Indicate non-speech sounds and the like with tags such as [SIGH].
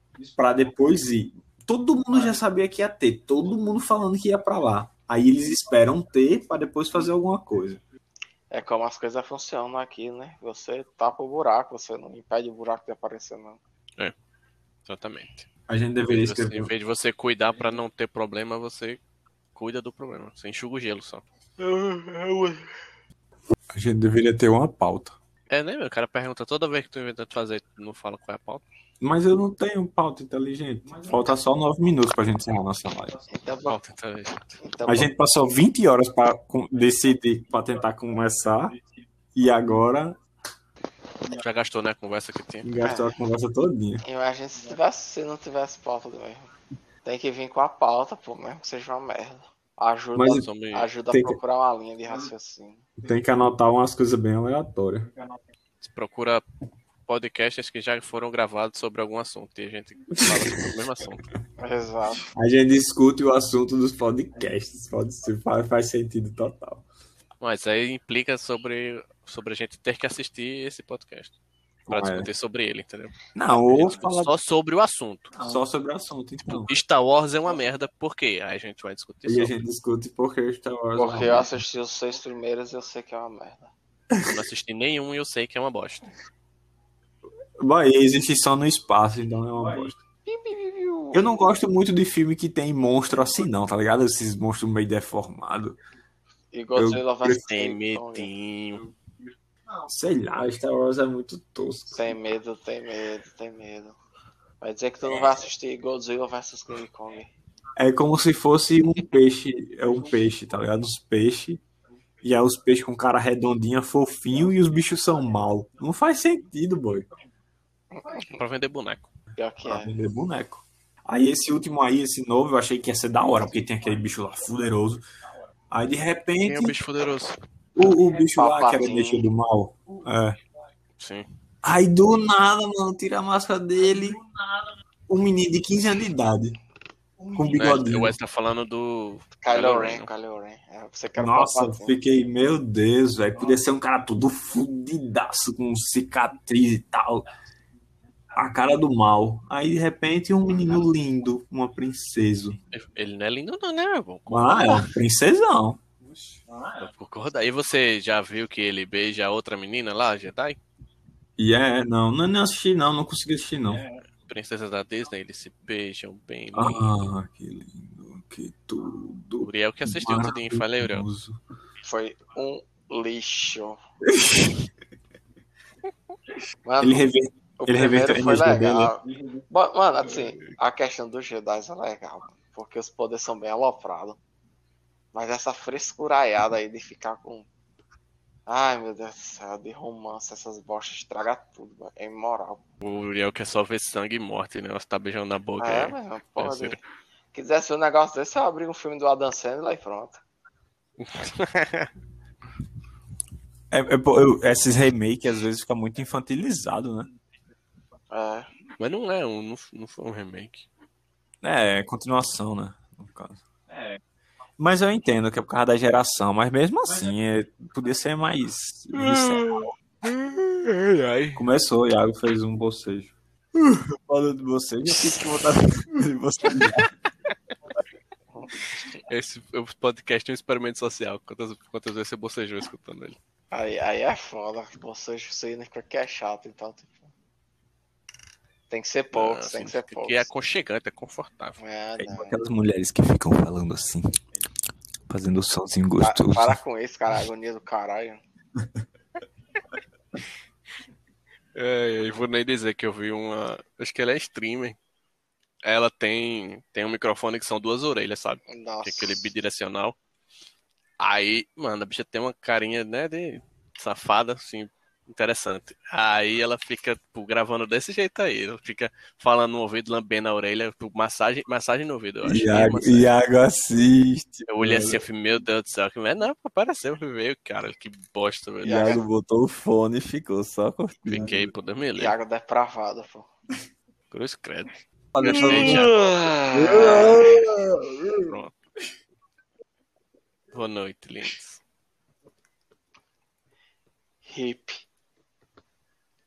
pra depois ir. Todo mundo já sabia que ia ter. Todo mundo falando que ia pra lá. Aí eles esperam ter para depois fazer alguma coisa. É como as coisas funcionam aqui, né? Você tapa o buraco, você não impede o buraco de aparecer, não. Exatamente. A gente Em deveria vez de você- escrever. em vez de você cuidar pra não ter problema, você cuida do problema. Você enxuga o gelo só. um- A gente deveria ter uma pauta. É, né, meu? O cara pergunta toda vez que tu inventa de fazer, tu não fala qual é a pauta. Mas eu não tenho pauta inteligente. Falta só nove minutos pra gente encerrar nossa live. Então, bom, Pauta, tá? então, A bom. gente passou 20 horas pra com- decidir, pra tentar começar. E agora Já gastou, né, a conversa que tinha. gastou a conversa todinha. Imagina se, tivesse, se não tivesse pauta mesmo. Tem que vir com a pauta, pô, mesmo que seja uma merda. Ajuda, Mas Sobre- ajuda tem a que- procurar uma linha de raciocínio. Tem que anotar umas coisas bem aleatórias. Você procura podcasts que já foram gravados sobre algum assunto. E a gente fala sobre o mesmo assunto. Exato. A gente discute o assunto dos podcasts. Pode ser, faz, faz sentido total. Mas aí implica sobre, sobre a gente ter que assistir esse podcast. Pra Ah, é. discutir sobre ele, entendeu? Não, A ou gente falar Só sobre o assunto. só sobre o assunto, então. Star Wars é uma merda, por quê? Aí a gente vai discutir E a sobre. gente discute porque Star Wars. Porque eu assisti os seis primeiros e eu sei que é uma merda. Eu Não assisti nenhum e eu sei que é uma bosta. Bom, e existe só no espaço, então é uma bosta. Eu não gosto muito de filme que tem monstro assim, não, tá ligado? Esses monstros meio deformados. E Godzilla vs. Tem Kong. medinho. Sei lá, Star Wars é muito tosco. Tem medo, tem medo, tem medo. Vai dizer que tu não vai assistir Godzilla vs. King Kong. É como se fosse um peixe. É um peixe, tá ligado? Os peixes. E aí os peixes com cara redondinha, fofinho, e os bichos são mal. Não faz sentido, boy. Pra vender boneco. Pior que Pra é. vender boneco. Aí esse último aí, esse novo, eu achei que ia ser da hora, porque tem aquele bicho lá fuderoso. Aí de Quem é o repente, bicho poderoso? o, o bicho lá que era Papatinho. bicho do mal. É. Sim. Aí do nada, mano, tira a máscara dele. Um menino de 15 anos de idade. Um Com Né? O bigodinho. Wes tá falando do. Kylo Ren, Kylo Ren. É, você quer Nossa, Palpatine. fiquei, meu Deus, velho. Podia ser um cara todo fudidaço, com cicatriz e tal. A cara do mal. Aí, de repente, um menino lindo, uma princesa. Ele não é lindo, não, né, meu irmão? Ah, é um princesão. Concorda? E você já viu que ele beija a outra menina lá, Jedi? E é, não, não, não assisti não, não consegui assistir não. É. Princesa da Disney, eles se beijam bem. lindo. Ah, que lindo, que O tudo. Uriel que assistiu um tudo em Falei, Uriel. maravilhoso. Foi um lixo. [LAUGHS] Mano, Ele rever... o ele primeiro reverteu a foi energia dele, né? legal. Bo- Mano, assim, a questão dos Jedi é legal, porque os poderes são bem aloprados. Mas essa frescuraiada aí de ficar com. Ai meu Deus do céu, de romance, essas bostas estraga tudo, mano. é imoral. O Uriel quer só ver sangue e morte, né? Você tá beijando na boca. É, aí. mesmo, porra. de- sério. Quisesse um negócio desse, eu abri um filme do Adam Sandler e pronto. É, é, pô, eu- esses remakes às vezes fica muito infantilizado, né? É. [LAUGHS] Mas não é um, não, não foi um remake. É, é continuação, né? No caso. Mas eu entendo que é por causa da geração, É. mas mesmo assim, é, Hum. podia ser mais. visceral. é Ai, ai. Começou, o Iago fez um bocejo. [LAUGHS] Falando de bocejo, eu fiz que vontade de [LAUGHS] bocejo. Esse é o podcast é um experimento social. Quantas, quantas vezes você bocejou escutando ele? Aí, aí é foda, você significa que é chato, então, tipo. Tem que ser pouco, Ah, tem assim, que ser que- pouco. Que é aconchegante, é confortável. É, não. Aquelas mulheres que ficam falando assim, fazendo o somzinho Pa- gostoso. Para com isso, cara, agonia do caralho. É, eu vou nem dizer que eu vi uma. Acho que ela é streamer. Ela tem, tem um microfone que são duas orelhas, sabe? Nossa. Que é aquele bidirecional. Aí, mano, a bicha tem uma carinha, né, de safada, assim, interessante. Aí ela fica, tipo, gravando desse jeito aí. Ela fica falando no ouvido, lambendo a orelha, tipo, massagem, massagem no ouvido, eu acho. Iago, Massagem. Iago assiste. Eu olhei assim, eu falei, meu Deus do céu, que merda. Não, apareceu, veio, cara, que bosta, velho. Iago. Iago botou o fone e ficou só curtindo. Fiquei, pô, Deus me livre. Iago depravado, pô. Cruz credo. Falei, Gostei, Iago. Ah, Pronto. Boa noite, lindos. Hip.